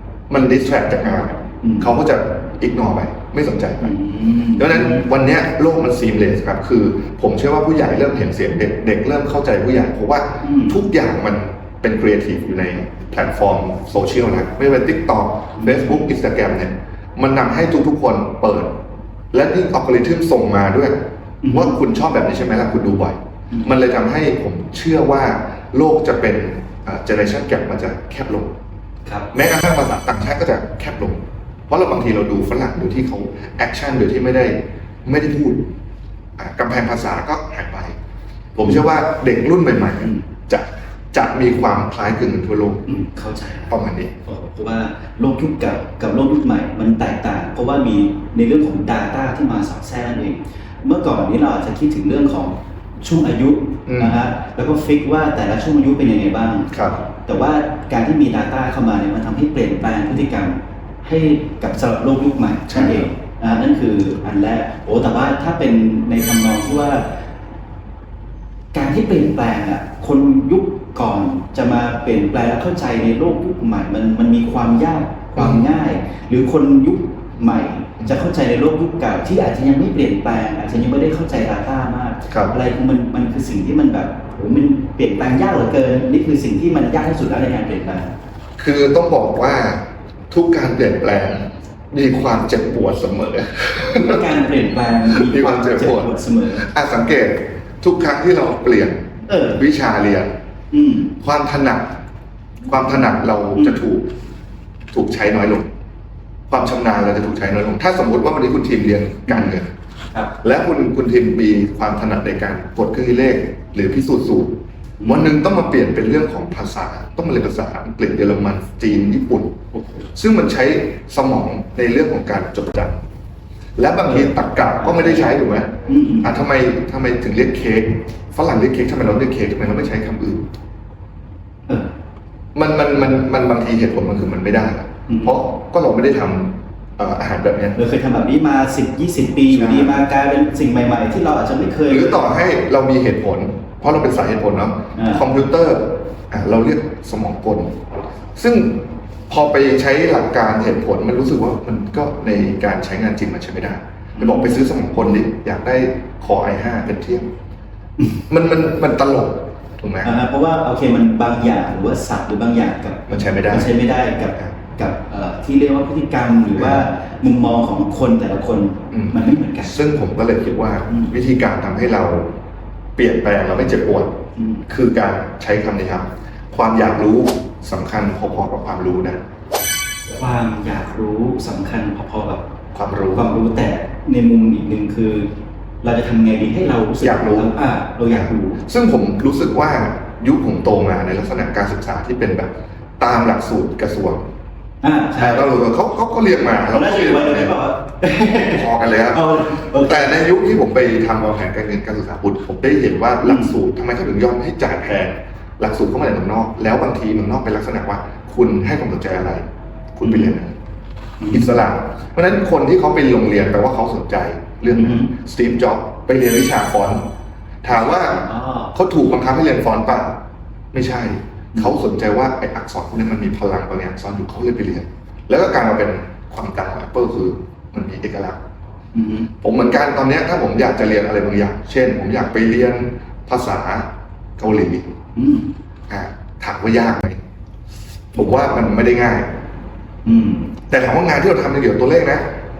มัน distract จากงานอืมเขาก็จะ ignore ไป ไม่สนใจไป อืม ดังนั้นวันเนี้ยโลกมันซีมเลสครับ คือ ผมเชื่อว่าผู้ใหญ่เริ่มเห็นเสียงเด็กเด็กเริ่มเข้าใจผู้ใหญ่เพราะว่าอืมทุกอย่างมันเป็นครีเอทีฟอยู่ในแพลตฟอร์มโซเชียลนะไม่ว่าเป็น TikTok Facebook Instagram เนี่ย มันนำให้ทุกๆคนเปิด และยิ่งอัลกอริทึมส่งมาด้วย อืม ว่าคุณชอบแบบนี้ใช่ไหมล่ะคุณดูบ่อยอืมมันเลยทำให้ผมเชื่อว่าโลกจะเป็นเจเนอเรชันแกรมันจะแคบลง ครับ แม้กระทั่งภาษาต่างชาติก็จะแคบลง เพราะเราบางทีเราดูฝรั่งโดยที่เขาแอคชั่นโดยที่ไม่ได้ไม่ได้พูดอะกำแพงภาษาก็หายไป ผมเชื่อว่าเด็กรุ่นใหม่อืม ๆจะ จะมีความคล้ายคลึงกันทั่วโลกอืมเข้าใจประมาณนี้ เพราะว่าโลกยุคเก่ากับโลกยุคใหม่มันแตกต่าง เพราะว่ามีในเรื่องของ Data ที่มาสอดแทรกนั่นเอง เมื่อก่อนนี้เราอาจจะคิดถึงเรื่องของช่วงอายุอืม นะฮะแล้วก็ฟิกว่าแต่ละช่วงอายุเป็นยังไงบ้าง ครับ แต่ว่าการที่มี Data เข้ามาเนี่ยมันทำให้เปลี่ยนแปลงพฤติกรรม ให้กับสำหรับโลกยุคใหม่ใช่ นั่นเองนะฮะนั่นคืออันแรกโอ้แต่ว่าถ้าเป็นในทำนองที่ว่า การที่เปลี่ยนแปลงอะคนยุค ก่อนจะมาเปลี่ยนแปลงและเข้าใจในโลกยุคใหม่มันมันมีความยากความง่าย หรือคนยุคใหม่ จะเข้าใจในโลกยุคเก่าที่อาจจะยังไม่เปลี่ยนแปลง อาจจะยังไม่ได้เข้าใจ Data มากครับอะไรมันมันคือสิ่งที่มันแบบโหมันเปลี่ยนแปลงยากเหลือเกินนี่คือสิ่งที่มันยากที่สุดแล้วในการเปลี่ยนแปลงคือต้องบอกว่าทุกการเปลี่ยนแปลงมีความเจ็บปวดเสมอ การเปลี่ยนแปลงมีความเจ็บปวดเสมออาสังเกตทุกครั้งที่เราเปลี่ยนเออวิชาเรียน อืม ความถนัดความถนัดเราอืมจะถูกถูกใช้น้อยลง ความชำนาญเราจะถูกใช้น้อยลง ถ้าสมมติว่าวันนี้คุณทีมเรียนการเงินครับ และคุณคุณทีมมีความถนัดในการกดเครื่องคิดเลข หรือพิสูจน์สูตรอืมวันหนึ่งต้องมาเปลี่ยนเป็นเรื่องของภาษา ต้องมาเรียนภาษาอังกฤษเยอรมันจีนญี่ปุ่น ซึ่งมันใช้สมองในเรื่องของการจดจำ และบางทีตรรกะก็ไม่ได้ใช้ถูกไหมอืมอะทำไมทำไมถึงเรียกเค้กฝรั่งเรียกเค้กทำไมเราเรียกเค้กทำไมเราไม่ใช้คำอื่นเออมันมันมันมันบางทีเหตุผลมันคือมันไม่ได้อะอืมเพราะก็เราไม่ได้ทำเอ่ออาหารแบบเนี้ยเราเคยทำแบบนี้มา 10 20 ปีอยู่ใช่ดีมากลายเป็นสิ่งใหม่ ๆ ที่เราอาจจะไม่เคย หรือต่อให้เรามีเหตุผล เพราะเราเป็นสายเหตุผลเนาะอ่าคอมพิวเตอร์อะเราเรียกสมองกลซึ่ง พอไปใช้หลักการเหตุผลมันรู้สึกว่ามันก็ในการใช้งานจริงมันใช้ไม่ได้ไปบอกไปซื้อสมองกลดิอยากได้คอ i5 เป็นเทียมมันมันมันตลกถูกไหมอ่าเพราะว่าโอเคมันบางอย่างหรือว่าศัพท์หรือบางอย่างกับมันใช้ไม่ได้มันใช้ไม่ได้กับกับเอ่อที่เรียกว่าพฤติกรรมหรือว่ามุมมองของคนแต่ละคนอืมมันไม่เหมือนกัน ซึ่งผมก็เลยคิดว่าอืมวิธีการทำให้เราเปลี่ยนแปลงเราไม่เจ็บปวดอืมคือการใช้คำนี้ครับ ความอยากรู้ สำคัญพอๆกับความรู้นะ ความอยากรู้สำคัญพอๆกับความรู้ความรู้แต่ในมุมอีกหนึ่งคือ เราจะทำไงดีให้เรารู้สึกอยากรู้อ่าเราอยากรู้ ซึ่งผมรู้สึกว่ายุคผมโตมาในลักษณะการศึกษาที่เป็นแบบ ตามหลักสูตรกระทรวงอ่าใช่เรารู้ว่าเขาเขาก็เรียนมาเราได้ก็ยิเรีนยนมามาเลยบอกว่าพอกันเลยครับ เอาเอาแต่ในยุคที่ผมไปทำวางแผนการเงินการศึกษาพุทธผมได้เห็นว่าหลักสูตรทำไมเขาถึงยอมให้จ่ายแพง หลักสูตรเข้ามาจากเมืองนอก แล้วบางทีเมืองนอกเป็นลักษณะว่า คุณให้ความสนใจอะไร คุณไปเรียนนั้นอิสระ เพราะฉะนั้นคนที่เขาไปโรงเรียนแปลว่าเขาสนใจเรื่องนั้นสตีฟจ็อบไปเรียนวิชาฟอนต์ถามว่าอ๋อเขาถูกบังคับให้เรียนฟอนต์ป่ะไม่ใช่ เขาสนใจว่าไอ้อักษรพวกนี้มันมีพลังบางอย่างซ่อนอยู่เขาเลยไปเรียน แล้วก็กลารมาเป็นความดังของ Apple คือมันมีเอกลักษณ์อืมผมเหมือนกันตอนเนี้ยถ้าผมอยากจะเรียนอะไรบางอย่าง เช่น ผมอยากไปเรียนภาษาเกาหลี อืมอะถามว่ายากไหมผมว่ามันไม่ได้ง่าย อืม แต่ถามว่างานที่เราทำในเกี่ยวกับตัวเลขนะ